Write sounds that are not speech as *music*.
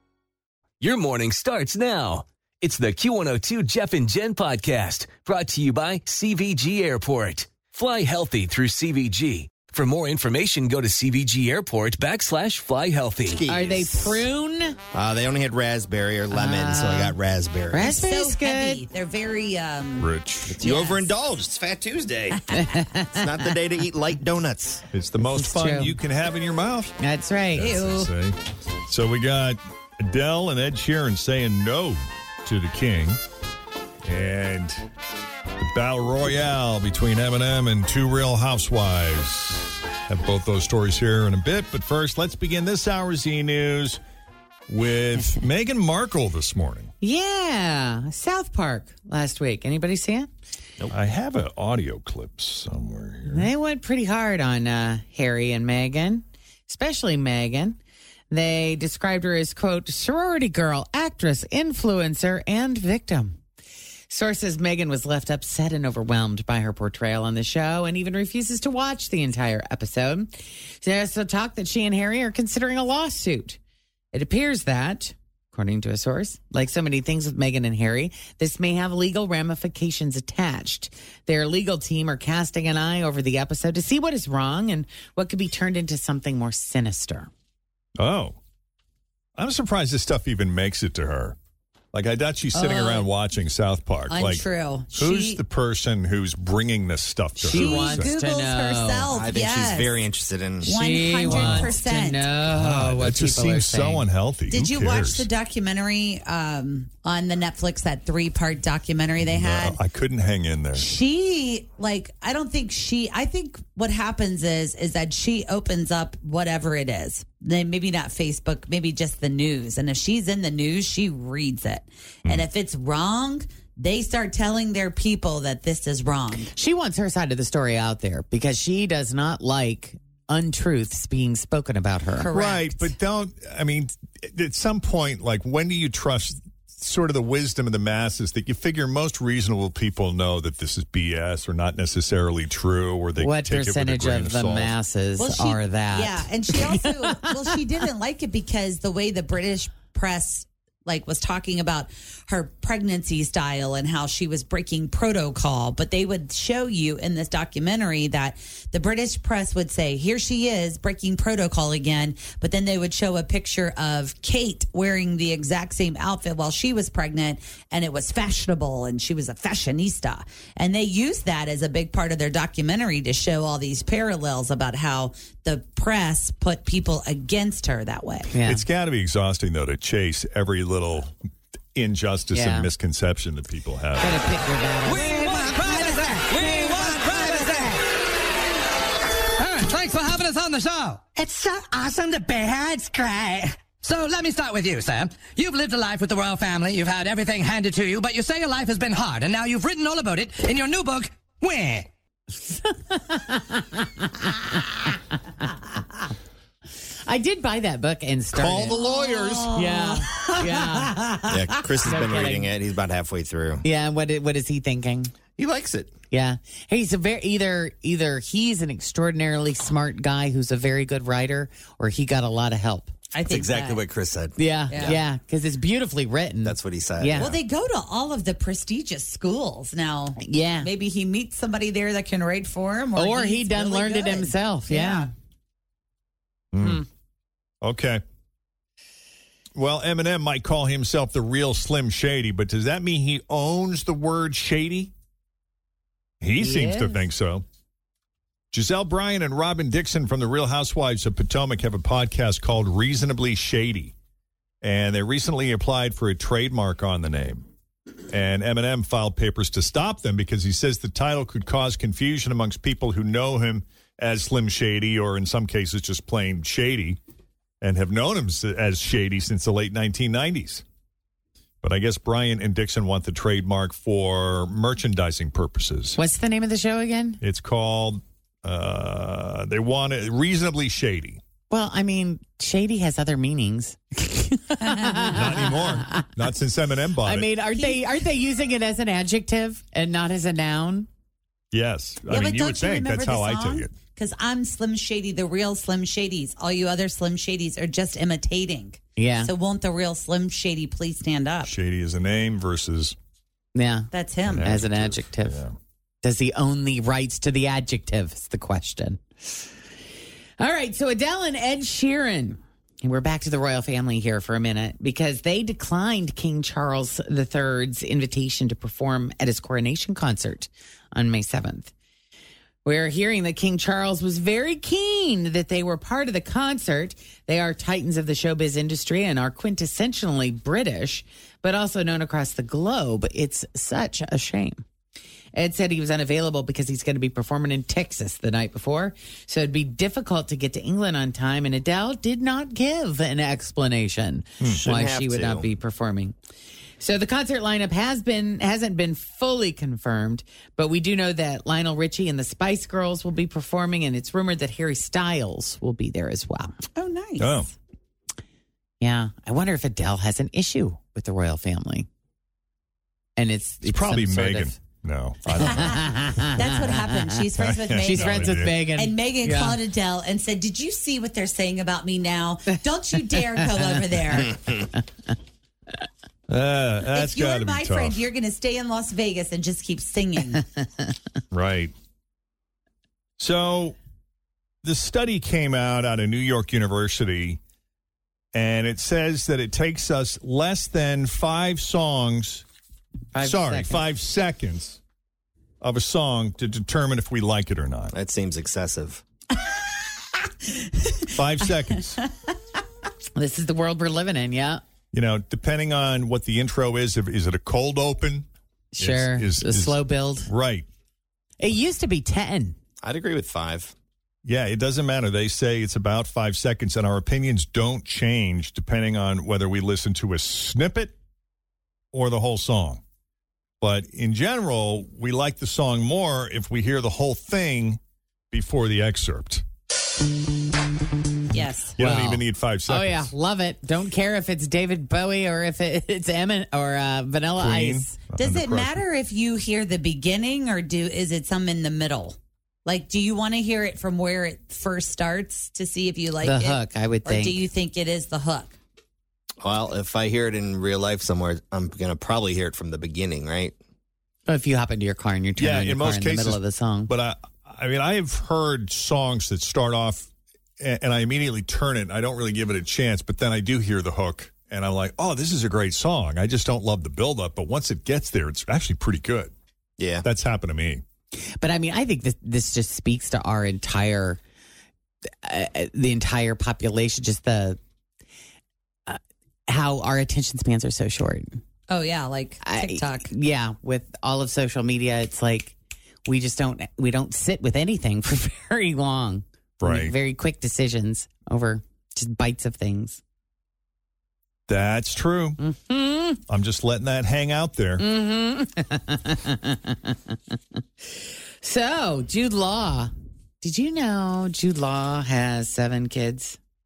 Your morning starts now. It's the Q102 Jeff and Jen podcast brought to you by CVG Airport. Fly healthy through CVG. For more information, go to CVG Airport backslash fly healthy. Are they prune? Uh, they only had raspberry or lemon, so Oh. I got raspberry. Raspberry's so good. heavy. They're very um Rich. you overindulged. It's Fat *laughs* Tuesday. it's not the day to eat light donuts. It's the most is fun true. you can have in your mouth. That's right. ew. See? So we got Adele and Ed Sheeran saying no to the king. And the battle royale between Eminem and Two Real Housewives. Have both those stories here in a bit. But first, let's begin this hour's E! News with Meghan Markle this morning. Yeah. South Park last week. Anybody see it? I have an audio clip somewhere here. They went pretty hard on uh, Harry and Meghan, especially Meghan. They described her as, quote, sorority girl, actress, influencer, and victim. Sources Meghan was left upset and overwhelmed by her portrayal on the show and even refuses to watch the entire episode. There's also talk that she and Harry are considering a lawsuit. It appears that, according to a source, like so many things with Meghan and Harry, this may have legal ramifications attached. Their legal team are casting an eye over the episode to see what is wrong and what could be turned into something more sinister. Oh. I'm surprised this stuff even makes it to her. Like, I doubt she's Uh, sitting around watching South Park. Untrue. Like, who's She- the person who's bringing this stuff to She her? wants So- to Googles know. Oh, herself. I think yes. she's very interested in. She wants to 100%. know Oh, what that just people are seems so saying. unhealthy. Did you Who watch cares? the documentary um, on the Netflix? That three part documentary they had. No, I couldn't hang in there. she like i don't think she i think what happens is is that she opens up whatever it is then maybe not facebook maybe just the news and if she's in the news she reads it Hmm. and if it's wrong they start telling their people that this is wrong She wants her side of the story out there because she does not like untruths being spoken about her. correct Right, but don't. I mean, at some point, like, when do you trust sort of the wisdom of the masses that you figure most reasonable people know that this is BS or not necessarily true, or they what take it with a percentage grain of the salt? masses Well, she- are that? Yeah, and she also *laughs* well, she didn't like it because the way the British press like was talking about her pregnancy style and how she was breaking protocol, but they would show you in this documentary that the British press would say, "Here she is breaking protocol again," but then they would show a picture of Kate wearing the exact same outfit while she was pregnant and it was fashionable and she was a fashionista. And they used that as a big part of their documentary to show all these parallels about how the press put people against her that way. Yeah. It's got to be exhausting, though, to chase every little injustice Yeah. and misconception that people have. Gotta pick your battles. Ah, Thanks for having us on the show. It's so awesome to be here. It's great. So let me start with you, Sam. You've lived a life with the royal family. You've had everything handed to you, but you say your life has been hard, and now you've written all about it in your new book, Where? I did buy that book and started. Call the lawyers. *laughs* yeah, yeah, Yeah, Chris has been Oh. kidding. reading it. He's about halfway through. yeah. and What is, what is he thinking? He likes it. Yeah, Hey, he's a very either either he's an extraordinarily smart guy who's a very good writer, or he got a lot of help. I think That's exactly that- what Chris said. Yeah, yeah, because it's beautifully written. That's what he said. Mm. Yeah. Well, they go to all of the prestigious schools now. Yeah. Maybe he meets somebody there that can write for him, or, or he he's done really learned it good. *laughs* himself. Yeah. Hmm. hmm. Okay. Well, Eminem might call himself the real Slim Shady, but does that mean he owns the word shady? He, He seems to is. think so. Giselle Bryan and Robin Dixon from The Real Housewives of Potomac have a podcast called Reasonably Shady, and they recently applied for a trademark on the name. And Eminem filed papers to stop them because he says the title could cause confusion amongst people who know him as Slim Shady or, in some cases, just plain Shady and have known him s- as Shady since the late 1990s. But I guess Brian and Dixon want the trademark for merchandising purposes. What's the name of the show again? It's called, uh, they want it reasonably shady. Well, I mean, shady has other meanings. *laughs* *laughs* Not anymore. Not since Eminem bought I it. mean, aren't they aren't they using it as an adjective and not as a noun? yes. Yeah, I mean, but you would don't you think remember that's how I the song? took it. Because I'm Slim Shady, the real Slim Shadys. All you other Slim Shadys are just imitating. Yeah. So won't the real Slim Shady please stand up? Shady is a name versus Yeah. That's him. As an adjective. Does he own the rights to the adjective? Is the question. All right. So Adele and Ed Sheeran. And we're back to the royal family here for a minute because they declined King Charles III's invitation to perform at his coronation concert on May 7th. We're hearing that King Charles was very keen that they were part of the concert. They are titans of the showbiz industry and are quintessentially British, but also known across the globe. It's such a shame. Ed said he was unavailable because he's going to be performing in Texas the night before, so it'd be difficult to get to England on time. And Adele did not give an explanation why Hmm. have she would to. not be performing. So the concert lineup has been hasn't been fully confirmed, but we do know that Lionel Richie and the Spice Girls will be performing, and it's rumored that Harry Styles will be there as well. Oh, nice. Oh. Yeah, I wonder if Adele has an issue with the royal family, and it's It's, probably some sort Megan. of- *laughs* No, I don't know. *laughs* That's what happened. She's friends *laughs* with Megan. She's No friends with idea. Megan, And Megan Yeah. called Adele and said, Did you see what they're saying about me now? Don't you dare go over *laughs* there. uh, that's if you're got to be my tough. friend, you're going to stay in Las Vegas and just keep singing. *laughs* Right. So the study came out out of New York University and it says that it takes us less than 5 songs Five sorry, seconds. 5 seconds of a song to determine if we like it or not. That seems excessive. *laughs* 5 seconds. This is the world we're living in. Yeah, You know, depending on what the intro is of is it a cold open? sure. is- a is- slow build. Right. It used to be ten. I'd agree with five. Yeah, it doesn't matter. They say it's about 5 seconds and our opinions don't change depending on whether we listen to a snippet or the whole song. But in general, we like the song more if we hear the whole thing before the excerpt. yes. You don't Well, even need five seconds. Oh yeah, love it. Don't care if it's David Bowie or if it, it's Emin or uh, Vanilla Queen, Ice. Does Under it Pressure. matter if you hear the beginning or do is it some in the middle? Like, do you want to hear it from where it first starts to see if you like the it? hook, I would Or think. do you think it is the hook? Well, if I hear it in real life somewhere, I'm gonna probably hear it from the beginning, right? Oh, if you hop into your car and you're turning Yeah, on your in car most in cases. the middle of the song, But I, I mean, I have heard songs that start off and, and I immediately turn it. I don't really give it a chance, but then I do hear the hook and I'm like, oh, this is a great song. I just don't love the buildup, but once it gets there, it's actually pretty good. Yeah. That's happened to me. But I mean, I think this this just speaks to our entire, uh, uh, the entire population. Just the uh, how our attention spans are so short. Oh yeah, like I- TikTok. yeah, with all of social media, it's like we just don't we don't sit with anything *laughs* for very long. We make Right. very quick decisions over just bites of things. That's true. Hmm. I'm just letting that hang out there. Mm-hmm. *laughs* So Jude Law, did you know Jude Law has seven kids?